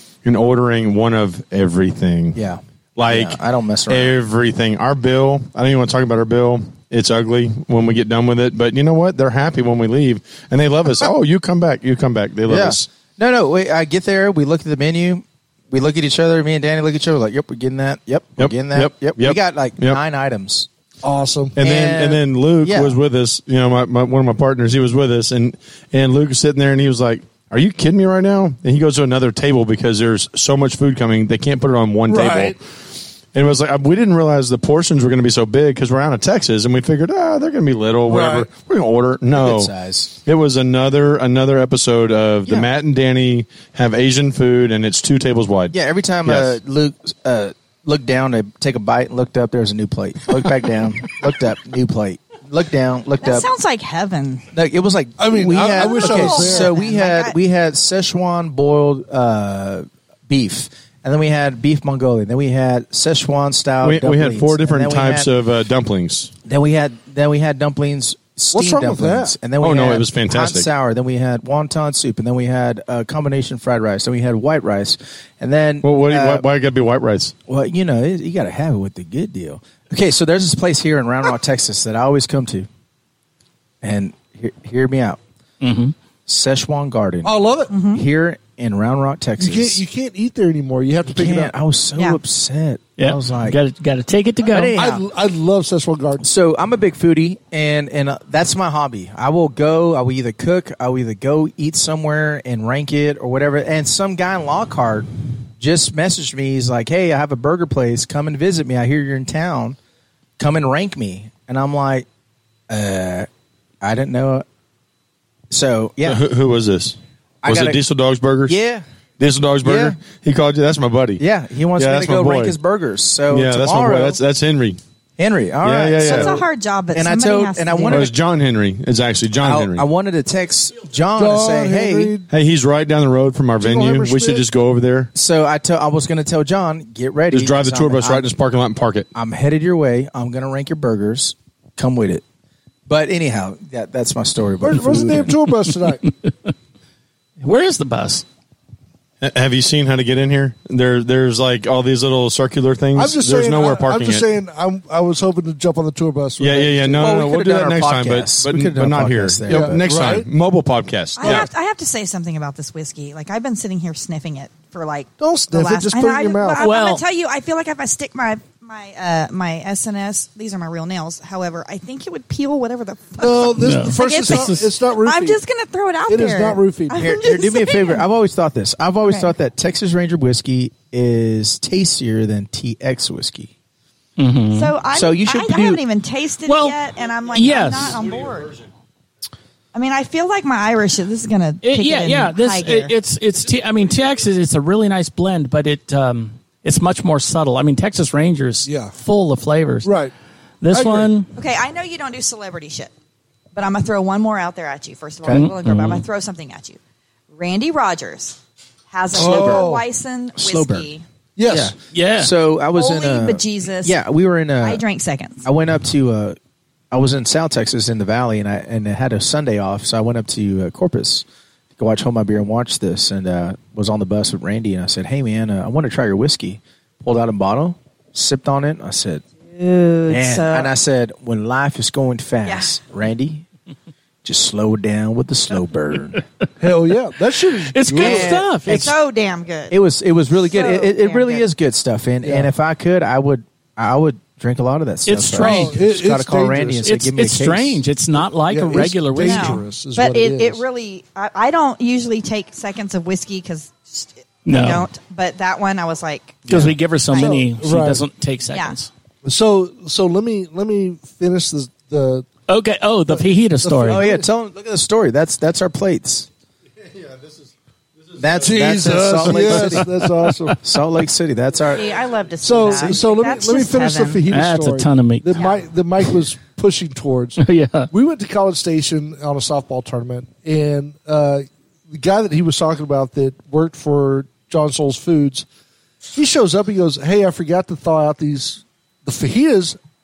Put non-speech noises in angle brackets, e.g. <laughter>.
and ordering one of everything. Yeah. Like Yeah, I don't mess around. Everything. Our bill, I don't even want to talk about our bill. It's ugly when we get done with it, but you know what? They're happy when we leave and <laughs> they love us. oh, you come back. You come back. They love us. No, no. Wait, I get there. We look at the menu. We look at each other. Me and Danny look at each other. Like, yep, we're getting that. Yep, we're Yep, getting that. yep, We yep, got like yep. nine items. awesome. And, then And- and then Luke yeah. was with us. You know, my, my one of my partners, he was with us, and and Luke was sitting there, and he was like, "Are you kidding me right now?" And he goes to another table because there's so much food coming, they can't put it on one Right. table. And it was like I- we didn't realize the portions were going to be so big because we're out of Texas, and we figured, ah, they're going to be little, whatever. Right. We're going to order. No, Good size. it was another another episode of the Yeah. Matt and Danny have Asian food, and it's two tables wide. Yeah. Every time Yes. uh, Luke uh, looked down to take a bite, looked up, there was a new plate. Looked back <laughs> down, looked up, new plate. Looked down, looked that up. sounds like heaven. No, it was like I mean, I- I wish I was there. So we Oh, my had God. we had Szechuan boiled uh, beef, and then we had beef Mongolian. Then we had Szechuan style. we, we had dumplings, four and different then we types had- of uh, dumplings. Then we had then we had dumplings. Steamed wrong with dumplings, that? And then we Oh, no, had it was fantastic. Hot sour. Then we had wonton soup, and then we had uh, combination fried rice. Then we had white rice, and then Well, what, uh, why, why got to be white rice? well, you know, it, you got to have it with the good deal. Okay, so there's this place here in Round Rock, Texas that I always come to, and hear, hear me out. Mm-hmm. Szechuan Garden I love it. here in Round Rock, You Texas. can't you can't eat there anymore. You have to You pick it can't. up. I was so Yeah. upset. I was like, got to got to take it to go. I didn't- I, I love Szechuan Gardens. so I'm a big foodie, and and uh, that's my hobby. I will go. I will either cook. I will either go eat somewhere and rank it or whatever. And some guy in Lockhart just messaged me. He's like, "Hey, I have a burger place. Come and visit me. I hear you're in town. Come and rank me." And I'm like, "Uh, I didn't know. So yeah, <laughs> Who, who was this? I Was gotta- it Diesel Dogs Burgers? Yeah. Diesel Dogs Burger. Yeah. He called you. That's my buddy. yeah, he wants Yeah, me that's to my go boy. rank his burgers. So yeah, tomorrow, that's my boy. That's that's Henry. Henry. All Yeah, right, yeah, yeah. That's a hard job, but And I somebody told- has and to I do wanted Or it. it's John Henry. It's actually John Henry. I, I wanted to text John, John and say, "Hey, Henry. hey, he's right down the road from our Jingle venue. Hammer We should Schmidt. just go over there. So I tell I was going to tell John, get ready. Just drive the 'cause tour I'm- bus right I'm- in this parking lot and park it. I'm headed your way. I'm going to rank your burgers. Come with it. But anyhow, that, that's my story. About Where's, where's the food. damn tour bus <laughs> tonight? Where is the bus? Uh, Have you seen how to get in here? There, there's like all these little circular things. I'm just there's saying. nowhere I, parking. I'm just it. saying. I'm, I was hoping to jump on the tour bus. Yeah, yeah, yeah. No, Well, no, we could've no. We'll do done that our next time, podcast. but We but, could've but done our not here. podcast there, Yep, but- next Right? time, mobile podcast. I, yeah. have to, I have to say something about this whiskey. Like I've been sitting here sniffing it for like Don't sniff it, the last, just I put it know, in your I- mouth. but I'm Well- gonna tell you, I feel like if I stick my my uh, my SNS, these are my real nails. However, I think it would peel whatever the. Fuck No, <laughs> this No. first it's Like, not, it's- it's not roofied. I'm just gonna throw it out It there. is not roofied. <laughs> I'm Here, just here, do me a saying. <laughs> favor. I've always thought this. I've always Okay. thought that Texas Ranger whiskey is tastier than TX whiskey. So I So you should I, do- I haven't even tasted Well, it yet, and I'm like, yes. I'm not on board. I mean, I feel like my Irish. This is gonna. It- kick it yeah, in yeah. This high gear. it, it's it's. T- I mean, Texas. It's a really nice blend, but it um, it's much more subtle. I mean, Texas Rangers. Yeah. full of flavors. right. I This agree. one. Okay, I know you don't do celebrity shit, but I'm gonna throw one more out there at you. First of all, people in the group, I'm gonna throw something at you. Randy Rogers has a Slow burn. Weissen Slow burn. whiskey. Yes. Yeah. So I was Holy in a, bejesus. Yeah, we were in a. I drank seconds. I went up to uh, I was in South Texas in the Valley, and I and I had a Sunday off, so I went up to uh, Corpus to go watch Hold My Beer and watch this, and uh, was on the bus with Randy, and I said, "Hey man, uh, I want to try your whiskey." Pulled out a bottle, sipped on it. I said, "Man," so- and I said, "When life is going fast, Randy, just slow down with the slow burn." <laughs> Hell yeah. That shit is. it's good Yeah. stuff. It's It's so damn good. it was it was really good. So it it, it damn really good. is good stuff, and and if I could, I would I would drink a lot of that stuff. It's but strange. I just It- gotta it's call dangerous. Randy and say, it's, "Give me it's a case." strange. It's not like Yeah, a it's regular dangerous. whiskey. is but what it, it it is. really, I, I don't usually take seconds of whiskey because No. I don't. But that one, I was like, Because we give her so many, she right. doesn't take seconds. So so let me let me finish the the Okay. Oh, the fajita story. Oh yeah, tell him. Look at the story. That's that's our plates. yeah, this is. That's, that's in Salt Lake yes, City. that's awesome. Salt Lake City. That's our. "Gee, I love to see So that. so let me That's let me just finish heaven. the fajita That's a story ton of meat. That Mike that Mike was pushing towards. <laughs> Yeah. we went to College Station on a softball tournament, and uh, the guy that he was talking about that worked for John Soul's Foods, he shows up. He goes, "Hey, I forgot to thaw out these the fajitas.